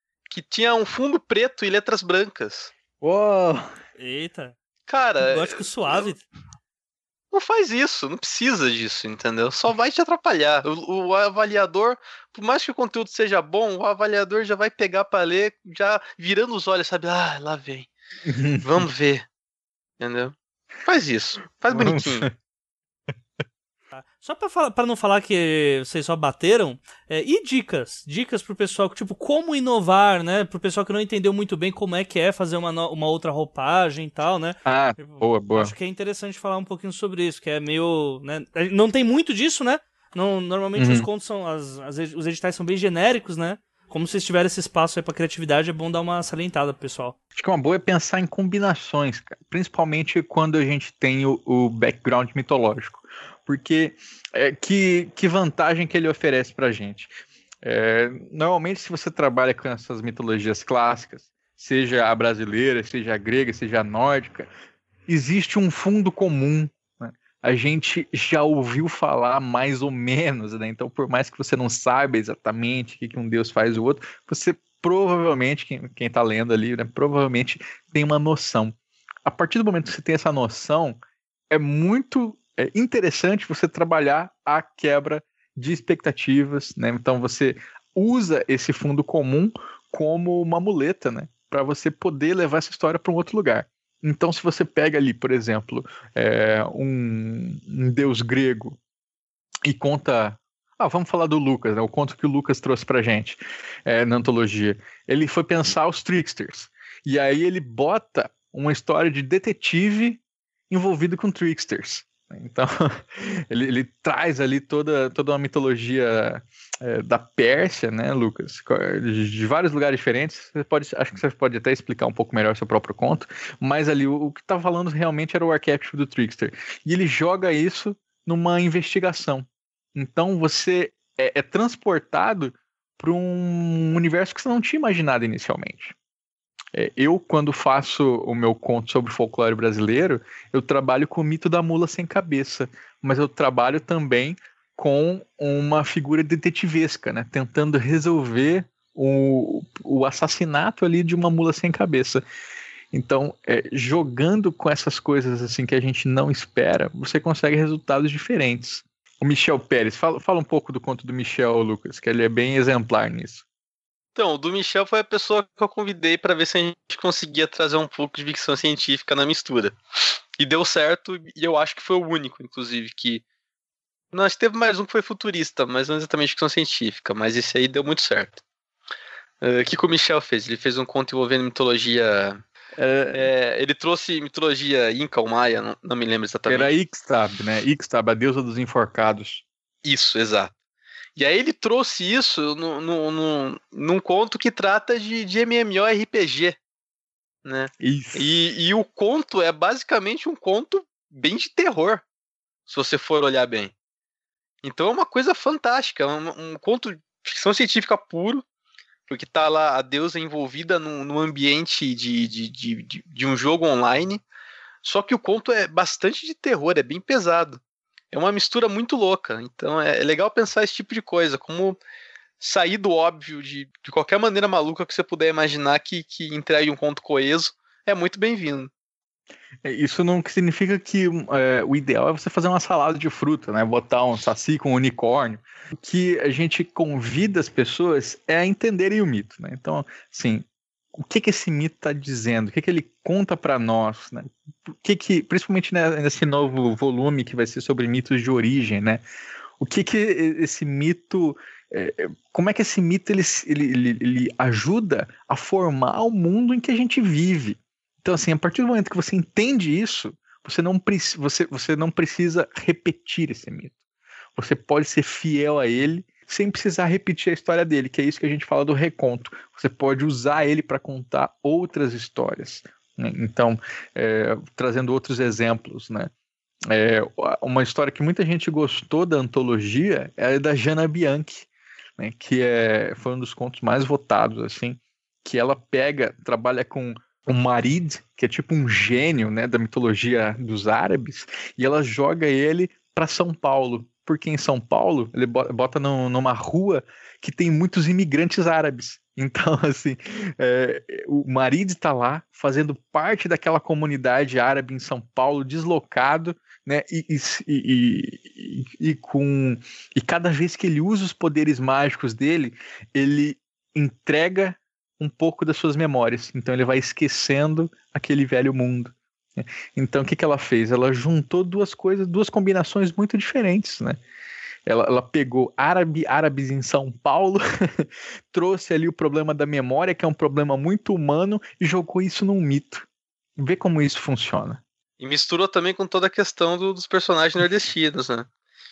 que tinha um fundo preto e letras brancas. Uou! Eita. Cara, Gótico suave. Não faz isso, não precisa disso, entendeu? Só vai te atrapalhar. O, o avaliador, por mais que o conteúdo seja bom, o avaliador já vai pegar pra ler, já virando os olhos, sabe? Ah, lá vem. Vamos ver. Entendeu? Faz isso. Faz bonitinho. Só para não falar que vocês só bateram, é, e dicas? Dicas pro pessoal, tipo, como inovar, né? Pro pessoal que não entendeu muito bem como é que é fazer uma, uma outra roupagem e tal, né? Ah, boa, boa. Acho que é interessante falar um pouquinho sobre isso, que é meio. Né? Não tem muito disso, né? Não, normalmente uhum. os contos são. As, as, os editais são bem genéricos, né? Como vocês tiverem esse espaço aí pra criatividade, é bom dar uma salientada pro pessoal. Acho que uma boa é pensar em combinações, cara. principalmente quando a gente tem o, o background mitológico porque é, que, que vantagem que ele oferece para a gente? É, normalmente, se você trabalha com essas mitologias clássicas, seja a brasileira, seja a grega, seja a nórdica, existe um fundo comum. Né? A gente já ouviu falar mais ou menos, né? então, por mais que você não saiba exatamente o que, que um deus faz o outro, você provavelmente, quem está lendo ali, né, provavelmente tem uma noção. A partir do momento que você tem essa noção, é muito é interessante você trabalhar a quebra de expectativas, né? Então você usa esse fundo comum como uma muleta, né? Para você poder levar essa história para um outro lugar. Então, se você pega ali, por exemplo, é, um, um, deus grego e conta. Ah, vamos falar do Lucas, né? O conto que o Lucas trouxe pra gente é, na antologia. Ele foi pensar os tricksters. E aí ele bota uma história de detetive envolvido com tricksters. Então, ele, ele, traz ali toda, toda uma mitologia é, da Pérsia, né, Lucas? De, vários lugares diferentes. Você pode, acho que você pode até explicar um pouco melhor seu próprio conto, mas ali o, o que estava falando realmente era o arquétipo do Trickster. E ele joga isso numa investigação. Então, você é, é transportado para um universo que você não tinha imaginado inicialmente. É, eu, quando faço o meu conto sobre folclore brasileiro, eu trabalho com o mito da mula sem cabeça, mas eu trabalho também com uma figura detetivesca, né? Tentando resolver o, o assassinato ali de uma mula sem cabeça. Então, é, jogando com essas coisas assim que a gente não espera, você consegue resultados diferentes. O Michel Pérez, fala, fala um pouco do conto do Michel, Lucas, que ele é bem exemplar nisso. Então, o do Michel foi a pessoa que eu convidei para ver se a gente conseguia trazer um pouco de ficção científica na mistura. E deu certo, e eu acho que foi o único, inclusive, que. Nós teve mais um que foi futurista, mas não exatamente ficção científica, mas esse aí deu muito certo. Uh, o que, que o Michel fez? Ele fez um conto envolvendo mitologia. É, é, ele trouxe mitologia Inca ou Maia, não, não me lembro exatamente. Era Ixtab, né? Ixtab, a deusa dos enforcados. Isso, exato. E aí ele trouxe isso no, no, no, num conto que trata de, de MMORPG. Né? Isso. E, e o conto é basicamente um conto bem de terror, se você for olhar bem. Então é uma coisa fantástica, um, um conto de ficção científica puro, porque tá lá a deusa envolvida num, num ambiente de, de, de, de, de um jogo online. Só que o conto é bastante de terror, é bem pesado é uma mistura muito louca. Então é, é, legal pensar esse tipo de coisa, como sair do óbvio de, de qualquer maneira maluca que você puder imaginar que, que entregue um conto coeso é muito bem-vindo. É, isso não significa que é, o ideal é você fazer uma salada de fruta, né? Botar um saci com um unicórnio. O que a gente convida as pessoas é a entenderem o mito, né? Então, assim, o que que esse mito está dizendo, o que que ele conta para nós, né? O que que, principalmente nesse novo volume que vai ser sobre mitos de origem, né? O que que esse mito, é, é, como é que esse mito ele, ele, ele ajuda a formar o mundo em que a gente vive? Então, assim, a partir do momento que você entende isso, você não, você, você não precisa repetir esse mito. Você pode ser fiel a ele sem precisar repetir a história dele, que é isso que a gente fala do reconto. Você pode usar ele para contar outras histórias. Né? Então, é, trazendo outros exemplos, né? É, uma história que muita gente gostou da antologia é da Jana Bianchi, né? que é, foi um dos contos mais votados, assim, que ela pega, trabalha com o Marid, que é tipo um gênio né, da mitologia dos árabes, e ela joga ele para São Paulo porque em São Paulo ele bota no, numa rua que tem muitos imigrantes árabes. Então, assim, é, o marido está lá fazendo parte daquela comunidade árabe em São Paulo, deslocado, né? E, e, e, e, com e cada vez que ele usa os poderes mágicos dele, ele entrega um pouco das suas memórias. Então ele vai esquecendo aquele velho mundo. Então o que, que ela fez? Ela juntou duas coisas, duas combinações muito diferentes, né? Ela, ela pegou árabe, árabes em São Paulo, trouxe ali o problema da memória, que é um problema muito humano, e jogou isso num mito. Vê como isso funciona. E misturou também com toda a questão do, dos personagens nordestinos, né?